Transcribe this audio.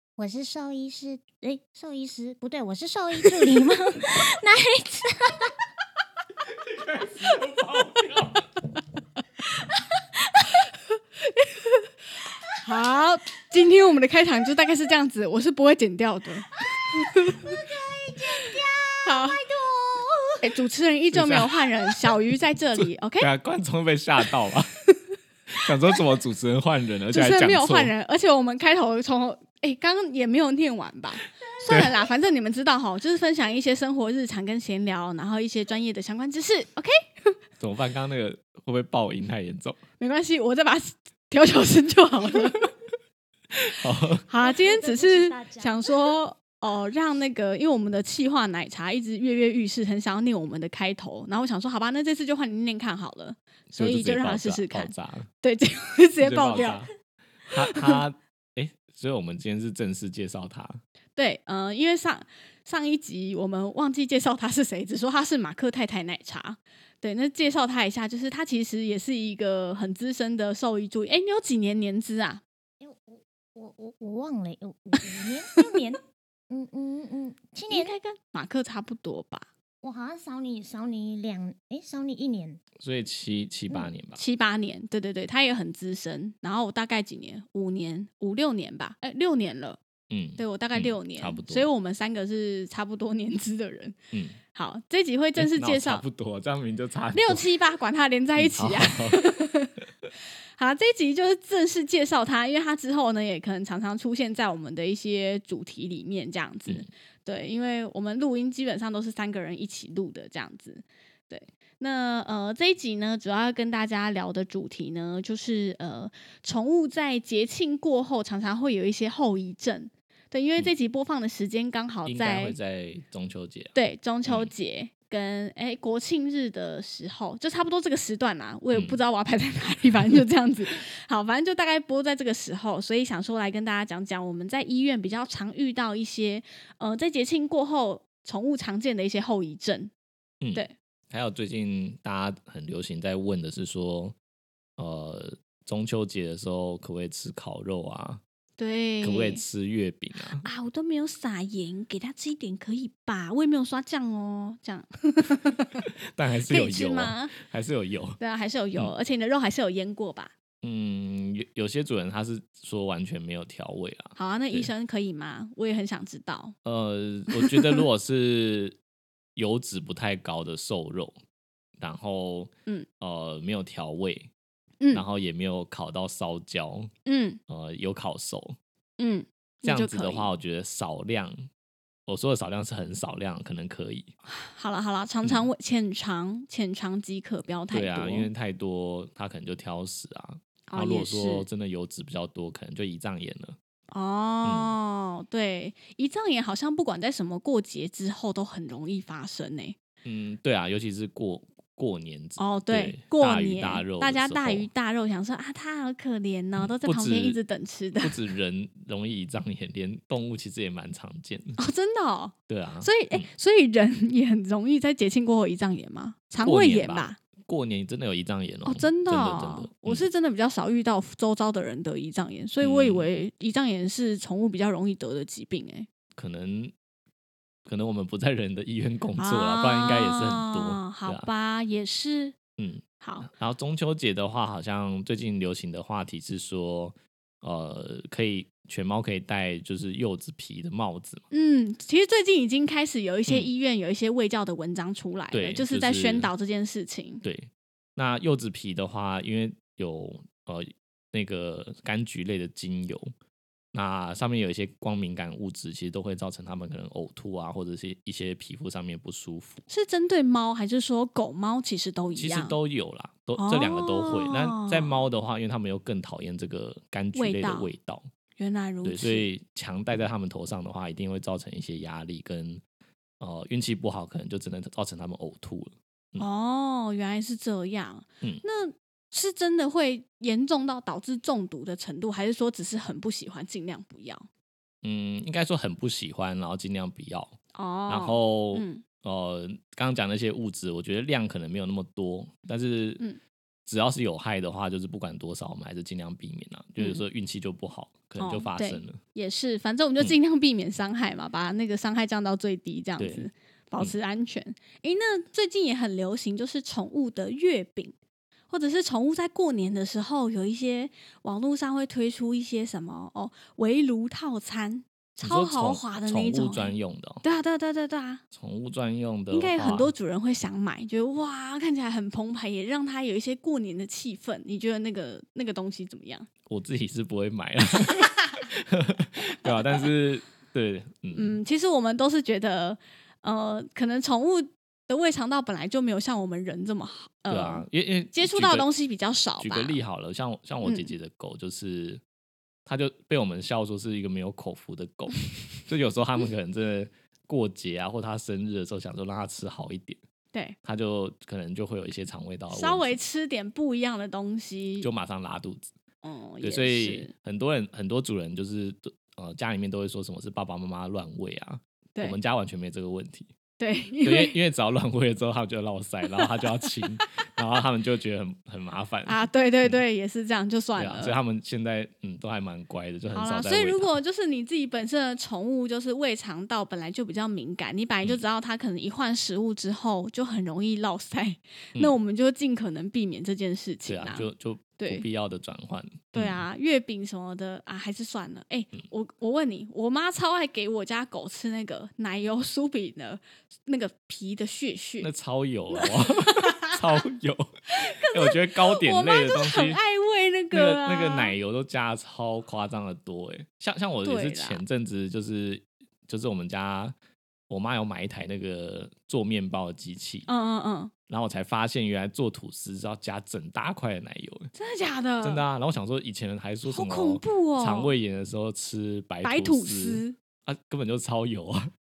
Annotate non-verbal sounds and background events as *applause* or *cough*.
我是兽医师，诶，兽医师不对，我是兽医助理吗？ *laughs* 哪一次？好，今天我们的开场就大概是这样子，我是不会剪掉的。好，哎、主持人依旧没有换人，小鱼在这里 *laughs*，OK？对啊，观众被吓到吧？ *laughs* 想说怎么主持人换人，而主且还持人讲没有错换，人，而且我们开头从哎，刚、刚也没有念完吧？算了啦，反正你们知道哈，就是分享一些生活日常跟闲聊，然后一些专业的相关知识，OK？怎么办？刚刚那个会不会爆音太严重？没关系，我再把它调小声就好了。好，好，今天只对不是起大家想说。哦，让那个，因为我们的气化奶茶一直跃跃欲试，很想要念我们的开头，然后我想说，好吧，那这次就换你念看好了。所就以直接就让他爆炸试试看爆炸了对，结果 *laughs* 直接就爆爆掉炸。。他他哎，所以我们今天是正式介绍他，对，嗯、因为上上一集我们忘记介绍他是谁，只说他是马克太太奶茶。对，那介绍他一下，就是他其实也是一个很资深的兽医助理。哎，你有几年年资啊？诶哎我我我我忘了，诶呃五五年六年， *laughs* 嗯嗯嗯，七应年，该跟马克差不多吧，我好像少你少你两，诶，少你一年，所以七七八年吧，七八年。对对对，他也很资深。然后我大概几年？五年、五六年吧？哎，六年了。嗯，对我大概嗯六年，差不多所以我们三个是差不多年资的人。嗯，好，这集会正式诶哎那我介差绍不多，这样名就差很多六七八，管它连在一起啊。嗯好好好好，这一集就是正式介绍他，因为他之后呢，也可能常常出现在我们的一些主题里面这样子。嗯对，因为我们录音基本上都是三个人一起录的这样子。对，那呃这一集呢，主要要跟大家聊的主题呢，就是呃宠物在节庆过后常常会有一些后遗症。对，因为这集播放的时间刚 *laughs* 好嗯应该会在中秋节啊，对中秋嗯节跟哎、国庆日的时候，就差不多这个时段啦、我也嗯不知道我要排在哪里，反正就这样子。好，反正就大概播在这个时候，所以想说来跟大家讲讲我们在医院比较常遇到一些呃在节庆过后宠物常见的一些后遗症。嗯对。还有最近大家很流行在问的是说，呃，中秋节的时候可不可以吃烤肉啊？对，可不可以吃月饼啊？ *laughs* 啊？我都没有撒盐，给它吃一点可以吧？我也没有刷酱哦，这样但还 *laughs* 是可有以吃油、啊，嗯吗？还是有油。对啊，还是有油，而且你的肉还是有腌过吧？嗯，有有些主人他是说完全没有调味啊。好啊，那医对生可以吗？我也很想知道。呃，我觉得如果 *laughs* 是油脂不太高的瘦肉，然后嗯呃没有调味，嗯然后也没有烤到烧焦，嗯呃有烤熟，嗯，这那就样子可的以话，我觉得少量，我说的少量是很少量，可能可以。好了好了，常常为浅尝浅尝即可，不要太嗯多。对啊，因为太多它可能就挑食啊。哦那如也果说嗯是真的油脂比较多，可能就胰脏炎了。哦，对，胰脏炎好像不管在什么过节之后都很容易发生呢、嗯，对啊，尤其是过过年之哦，对，过大鱼年大肉的时候，嗯家大鱼大肉，想说啊，他好可怜哦，都在不旁边一止直等吃的不止人容易胰脏炎，连动物其实也蛮常见的。哦，真的哦。对啊，所以，哎、所以人 *laughs* 也很容易在节庆过后胰脏炎吗？肠过胃年炎吧过年真的有胰脏炎哦，真的,、的嗯哦真的我嗯是真的比较少遇到周遭的人得胰脏炎，所以我以嗯为胰脏炎是宠物比较容易得的疾病、哎、可能可能我们不在人的医院工作啊，不然应该也是很啊多。好对啊，吧，也是嗯。好，然后中秋节的话，好像最近流行的话题是说，呃，可以犬猫可以戴就是柚子皮的帽子嘛？嗯，其实最近已经开始有一些嗯医院有一些卫教的文章出来了，对就是就在是宣导这件事情。对，那柚子皮的话，因为有呃那个柑橘类的精油，那上面有一些光敏感物质，其实都会造成它们可能呕吐啊，或者是一些皮肤上面不舒服。是针对猫还是说狗猫其实都一其样？实都有啦，都这两个都会。那、在哦猫的话，因为它们又更讨厌这个柑橘味类的道味道，原来如对，此所。以强戴在它们头上的话，一定会造成一些压力跟呃运气不好，可能就只能造成它们呕吐了。哦，原来是这样。嗯那是真的会严重到导致中毒的程度，还是说只是很不喜欢，尽量不要？嗯，应该说很不喜欢，然后尽量不要。哦，然后、嗯呃，刚刚讲那些物质，我觉得量可能没有那么多，但是嗯只要是有害的话，就是不管多少，我们还是尽量避免啊。就有时候运气就不好，可能就嗯哦发对生了。也是，反正我们嗯就尽量避免伤害嘛，把那个伤害降到最低，这样子对嗯保持安全。诶，那最近也很流行，就是宠物的月饼，或者是宠物在过年的时候，有一些网络上会推出一些什么哦围炉套餐，你超说豪宠华的那一宠种物专诶。用的哦、对啊，对啊，对啊对啊对啊，宠物专用的应该有话很多主人会想买，觉得哇，看起来很澎湃，也让它有一些过年的气氛。你觉得那个那个东西怎么样？我自己是不会买了， *laughs* 对吧、但是对， *laughs* 嗯，嗯，其实我们都是觉得，呃，可能宠物的胃肠道本来就没有像我们人这么好，呃，对啊，因为因为接触举到的个东西比较少举吧个例好了，像我像我姐嗯姐的狗就是，它就被我们笑说是一个没有口福的 *laughs* 狗，就有时候他们可能真的过节啊，或它生日的时候，想说让它吃好一点，对，它就可能就会有一些肠胃道的问稍微题吃点不一样的东西，啊就马上拉肚子。嗯，也对，所以是，很多人很多主人就是都呃家里面都会说什么是爸爸妈妈乱喂啊，我对们家完全没这个问题。对，对因因为为因为只要乱喂了之后，他们就落塞，然后他就要亲， *laughs* 然后他们就觉得很很麻烦 *laughs* 啊，对对对，也是这样，就算对啊，了所以。他们现在嗯都还蛮乖的，就很好少啦，在所以喂如它果就是你自己本身的宠物，就是胃肠道本来就比较敏感，你本来就嗯知道它可能一换食物之后就很容易落腮， *laughs* 那嗯我们就尽可能避免这件事对情啊，就就对不必要的转换。对嗯，啊，月饼什么的啊，还是算了。哎、我我问你，我妈超爱给我家狗吃那个奶油酥饼的那个皮的屑屑，那超油 *laughs* 了，哇 *laughs* 超油。哎我觉得糕点我妈类的就东是西，很爱喂那那个啊、那个奶油都加得超夸张的多哎、像像我也对是啦前阵子就是就是我们家我妈有买一台那个做面包的机器，嗯嗯嗯，然后我才发现原来做吐司是要加整大块的奶油、欸真的假的？真的啊。然后我想说以前还说什嗯好么恐怖哦肠胃炎的时候吃白白吐吐司啊，根本就超油啊，